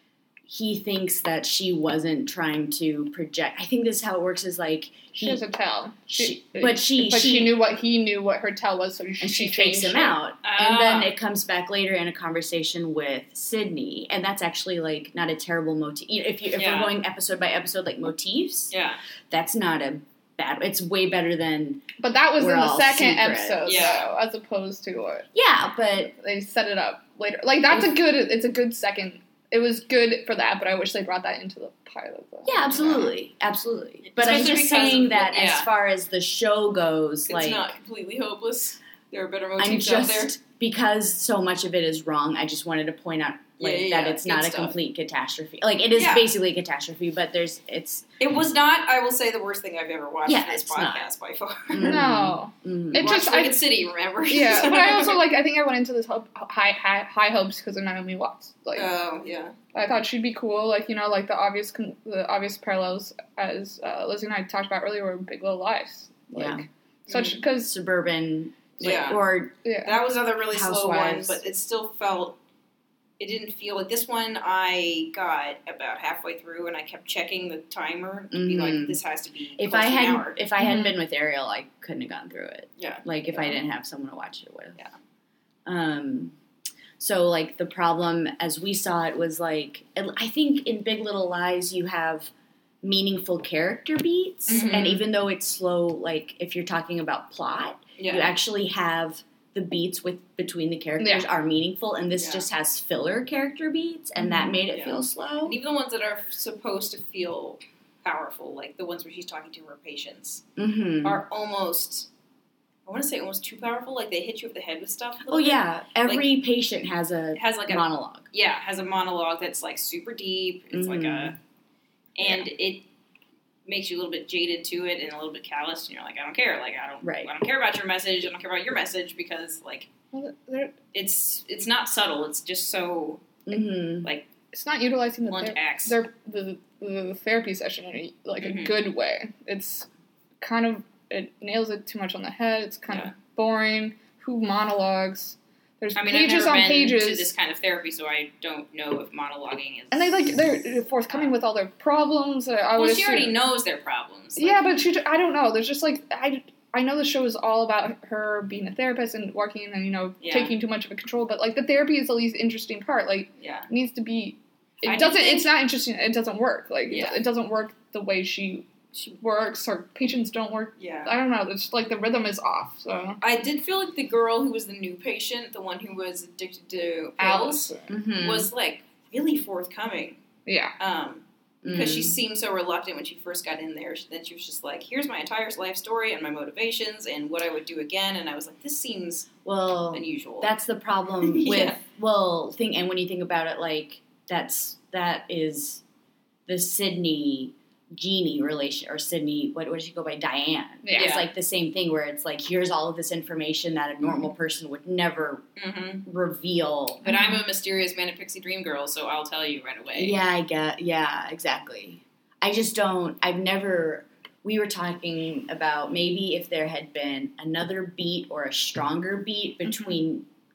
He thinks that she wasn't trying to project. I think this is how it works. Is like she he- doesn't tell. she, but she, but she, she, knew what he knew what her tell was, so she, and she, fakes changed him it. out, and then Ah. it comes back later in a conversation with Sydney, and that's actually like not a terrible motif. If you if Yeah. we're going episode by episode, like motifs, yeah. that's not a bad. It's way better than But that was We're in the all second secret. episode, Yeah. though, as opposed to what yeah, but they set it up later. Like that's a good. It's a good second. It was good for that, but I wish they brought that into the pilot. Though. yeah, absolutely, absolutely. But Especially I'm just because saying of- that as yeah. far as the show goes, It's like not completely hopeless. There are better I'm motifs out there. just because so much of it is wrong. I just wanted to point out. Like Yeah, yeah, that, yeah, it's good not a stuff. complete catastrophe. Like it is Yeah. basically a catastrophe, but there's it's It was not, I will say, the worst thing I've ever watched Yeah, in this it's not. podcast by far. Mm. No. mm, It Watched just- I- Wicked City, remember? Mm-hmm. Yeah, but I also like. I think I went into this hope, high, high high hopes because of Naomi Watts. Like Oh yeah, I thought she'd be cool. Like you know, like the obvious con- the obvious parallels as uh, Lizzie and I talked about earlier were Big Little Lies. Like, Yeah. Such because suburban like, Yeah. or yeah. that was another really slow one, Housewives. but it still felt. It didn't feel like this one. I got about halfway through, and I kept checking the timer to be Mhm. Mm-hmm. like, "This has to be." if close to I an had hour. if I had Mhm. been with Ariel, I couldn't have gone through it. Yeah. Like if I Mm-hmm. Yeah. didn't have someone to watch it with. Yeah. Um. So like the problem as we saw it was like it- I think in Big Little Lies you have meaningful character beats, Mhm. and even though it's slow, like if you're talking about plot, you yeah, actually have the beats with between the characters are meaningful, and this Yeah. just has filler character beats, and Mhm. that made it Yeah. feel slow. Mm-hmm. And even the ones that are supposed to feel powerful, like the ones where she's talking to her patients, Mm-hmm. are almost. I want to say almost too powerful. Like they hit you over the head with stuff. a Oh little bit. yeah, every patient has a it has like a monologue. yeah, has a monologue that's like super deep. It's like a, Mm-hmm. and it makes you a little bit jaded to it and a little bit calloused, and you're like, I don't care. Like I don't, Right. I don't care about your message. I don't care about your message because like Well, they're- it's it's not subtle. It's just so Mm-hmm. it's not utilizing the blunt ther- acts. their the, the therapy session in a, like a Mhm. good way. It's kind of it nails it too much on the head. It's kind of boring. Who monologues? There's I mean, pages I've never on been pages. to this kind of therapy, so I don't know if monologuing is. and they like they're forthcoming with all their problems. I I Well, would she assume. already knows their problems. Like, yeah, but she. I don't know. There's just like I. I know the show is all about her being a therapist and working and you know Yeah. taking too much of a control, but like the therapy is the least interesting part. Like yeah. it needs to be it I don't doesn't. think- It's not interesting. It doesn't work. Like it- Yeah. it doesn't work the way she she works. Her patients don't work. Yeah. I don't know. It's like the rhythm is off. So I did feel like the girl who was the new patient, the one who was addicted to pills, Mhm. was like really forthcoming. Yeah. Um, because she Mm. seemed so reluctant when she first got in there. She- Then she was just like, "Here's my entire life story and my motivations and what I would do again." And I was like, "This seems Mm-hmm. well. unusual." That's the problem with Yeah. well thing. And when you think about it, like that's that is the Sydney Jeannie relation or Sydney. What what does she go by? Diane. Yeah. It's like the same thing where it's like here's all of this information that a normal Mm-hmm. person would never hmm reveal. But I'm a mysterious manic pixie dream girl, so I'll tell you right away. Yeah, I get. Yeah, exactly. I just don't. I've never. We were talking about maybe if there had been another beat or a stronger beat Mm-hmm. between